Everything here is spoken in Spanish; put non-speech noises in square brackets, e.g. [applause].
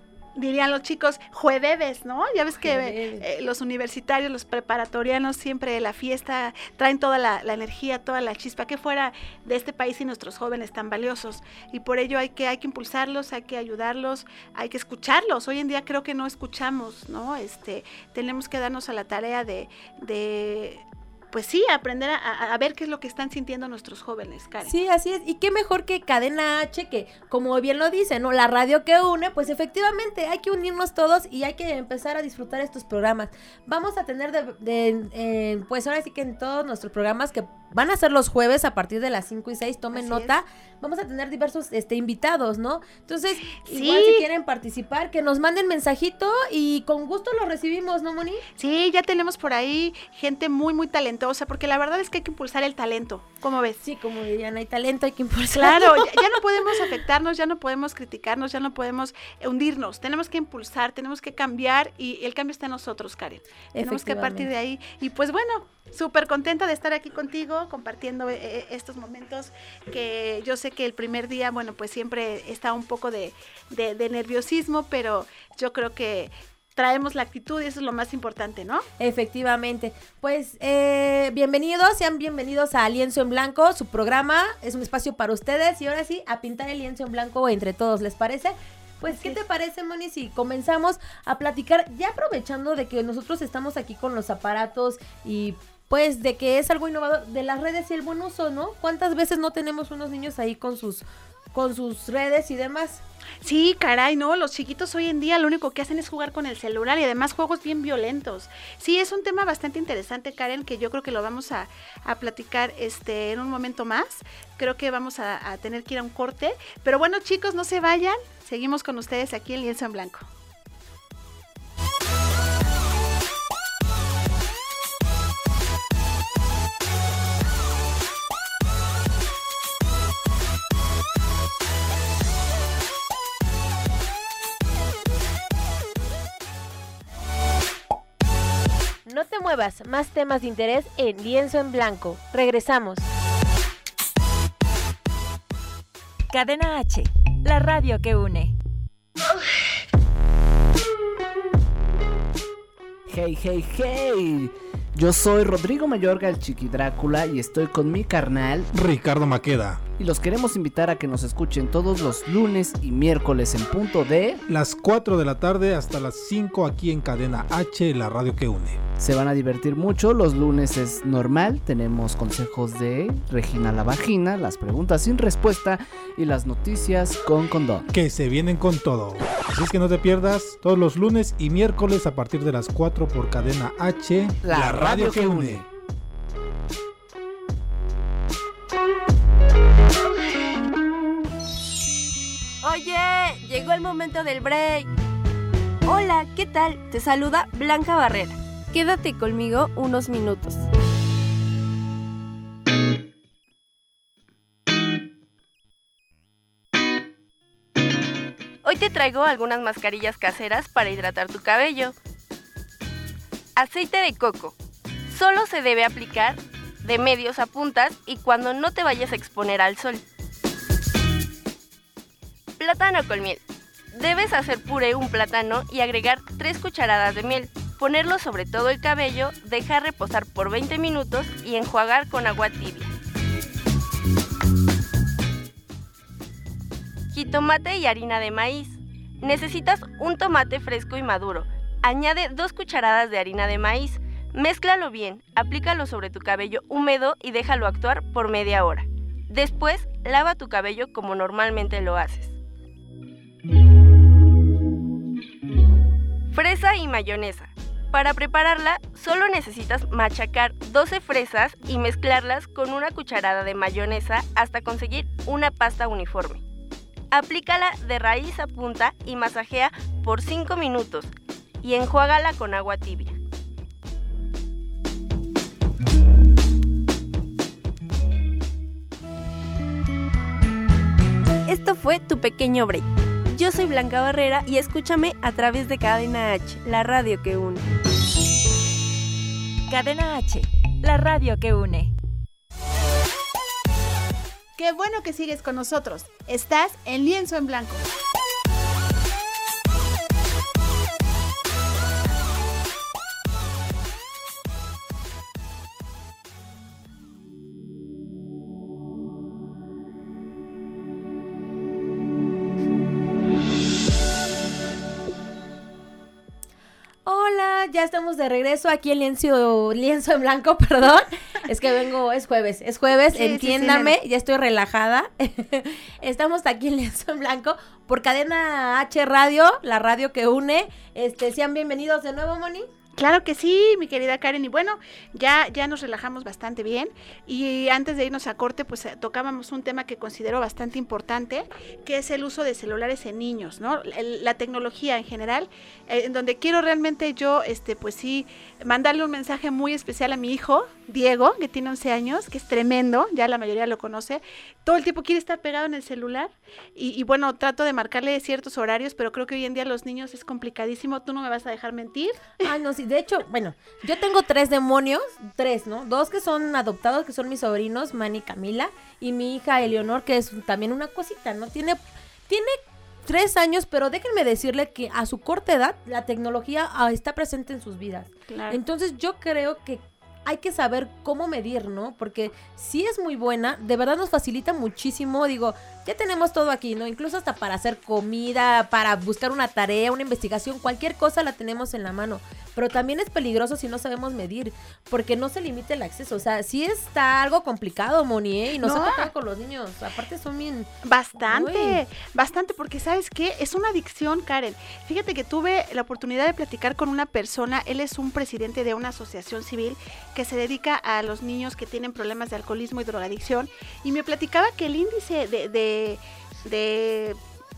dirían los chicos, jueves, ¿no? Ya ves que eh, los universitarios, los preparatorianos, siempre la fiesta, traen toda la, energía, toda la chispa que fuera de este país y nuestros jóvenes tan valiosos. Y por ello hay que, hay que impulsarlos, hay que ayudarlos, hay que escucharlos. Hoy en día creo que no escuchamos, ¿no? Este, tenemos que darnos a la tarea de pues sí, aprender a, ver qué es lo que están sintiendo nuestros jóvenes, Karen. Sí, así es. Y qué mejor que Cadena H, que como bien lo dice, ¿no? La radio que une, pues efectivamente hay que unirnos todos y hay que empezar a disfrutar estos programas. Vamos a tener de, pues ahora sí que en todos nuestros programas que van a ser los jueves a partir de las 5 y 6, tomen nota, vamos a tener diversos este, invitados, ¿no? Entonces, igual si quieren participar, que nos manden mensajito y con gusto lo recibimos, ¿no, Moni? Sí, ya tenemos por ahí gente muy, muy talentosa, porque la verdad es que hay que impulsar el talento, ¿cómo ves? Sí, como dirían, hay talento, hay que impulsar. Claro, ya, no [laughs] podemos afectarnos, ya no podemos criticarnos, ya no podemos hundirnos, tenemos que impulsar, tenemos que cambiar y el cambio está en nosotros, Karen. Tenemos que partir de ahí. Y pues bueno, súper contenta de estar aquí contigo, compartiendo eh, eh, estos momentos que yo sé que el primer día, bueno, pues siempre está un poco de, nerviosismo, pero yo creo que traemos la actitud y eso es lo más importante, ¿no? Efectivamente. Pues eh, bienvenidos, sean bienvenidos a Lienzo en Blanco, su programa es un espacio para ustedes y ahora sí, a pintar el lienzo en blanco entre todos, ¿les parece? Pues, ¿qué te parece, Moni, si comenzamos a platicar, ya aprovechando de que nosotros estamos aquí con los aparatos y pues de que es algo innovador de las redes y el buen uso, ¿no? ¿Cuántas veces no tenemos unos niños ahí con sus con sus redes y demás? Sí, caray, no, los chiquitos hoy en día lo único que hacen es jugar con el celular y además juegos bien violentos. Sí, es un tema bastante interesante, Karen, que yo creo que lo vamos a, platicar este, en un momento más. Creo que vamos a, a tener que ir a un corte. Pero bueno, chicos, no se vayan. Seguimos con ustedes aquí en Lienzo en Blanco. No te muevas, más temas de interés en Lienzo en Blanco. Regresamos. Cadena H, la radio que une. Hey, hey, hey. Yo soy Rodrigo Mayorga, el Chiqui Drácula, y estoy con mi carnal Ricardo Maqueda y los queremos invitar a que nos escuchen todos los lunes y miércoles en punto de las 4 de la tarde hasta las 5 aquí en Cadena H, la radio que une. Se van a divertir mucho, los lunes es normal, tenemos consejos de Regina la Vagina, las preguntas sin respuesta y las noticias con condón. Que se vienen con todo. Así es que no te pierdas todos los lunes y miércoles a partir de las 4 por Cadena H, la, radio, que une. Oye, llegó el momento del break. Hola, ¿qué tal? Te saluda Blanca Barrera. Quédate conmigo unos minutos. Hoy te traigo algunas mascarillas caseras para hidratar tu cabello. Aceite de coco. Solo se debe aplicar de medios a puntas y cuando no te vayas a exponer al sol. Plátano con miel. Debes hacer puré un plátano y agregar 3 cucharadas de miel. Ponerlo sobre todo el cabello, dejar reposar por 20 minutos y enjuagar con agua tibia. Jitomate y harina de maíz. Necesitas un tomate fresco y maduro. Añade 2 cucharadas de harina de maíz. Mézclalo bien, aplícalo sobre tu cabello húmedo y déjalo actuar por media hora. Después, lava tu cabello como normalmente lo haces. Fresa y mayonesa. Para prepararla, solo necesitas machacar 12 fresas y mezclarlas con una cucharada de mayonesa hasta conseguir una pasta uniforme. Aplícala de raíz a punta y masajea por 5 minutos y enjuágala con agua tibia. Esto fue tu pequeño break. Yo soy Blanca Barrera y escúchame a través de Cadena H, la radio que une. Cadena H, la radio que une. Qué bueno que sigues con nosotros. Estás en lienzo en blanco. Ya estamos de regreso aquí en Lienzo, Lienzo en Blanco, [laughs] perdón. Es que vengo, es jueves, es jueves, Sí, sí, sí, entiéndame, ya estoy relajada. [laughs] Estamos aquí en Lienzo en Blanco por Cadena H Radio, la radio que une. Este, sean bienvenidos de nuevo, Moni. Claro que sí, mi querida Karen. Y bueno, ya, ya nos relajamos bastante bien. Y antes de irnos a corte, pues eh, tocábamos un tema que considero bastante importante, que es el uso de celulares en niños, ¿no? La tecnología en general, eh, en donde quiero realmente yo, este, pues sí, mandarle un mensaje muy especial a mi hijo, Diego, que tiene 11 años, que es tremendo, ya la mayoría lo conoce. Todo el tiempo quiere estar pegado en el celular. Y, y bueno, trato de marcarle ciertos horarios, pero creo que hoy en día los niños es complicadísimo. Tú no me vas a dejar mentir. Ay, no, sí, de hecho, bueno, yo tengo tres demonios, tres, ¿no? Dos que son adoptados, que son mis sobrinos, Manny y Camila, y mi hija Eleonor, que es también una cosita, ¿no? Tiene, tiene tres años, pero déjenme decirle que a su corta edad la tecnología ah, está presente en sus vidas. Claro. Entonces yo creo que hay que saber cómo medir, ¿no? Porque si es muy buena, de verdad nos facilita muchísimo. Digo, ya tenemos todo aquí, ¿no? Incluso hasta para hacer comida, para buscar una tarea, una investigación, cualquier cosa la tenemos en la mano. Pero también es peligroso si no sabemos medir, porque no se limita el acceso. O sea, sí está algo complicado, Moni, ¿eh? Y no, se No. toca con los niños. Aparte son bien... Bastante, bastante, porque sabes qué, es una adicción, Karen. Fíjate que tuve la oportunidad de platicar con una persona, él es un presidente de una asociación civil que se dedica a los niños que tienen problemas de alcoholismo y drogadicción, y me platicaba que el índice de, de, de,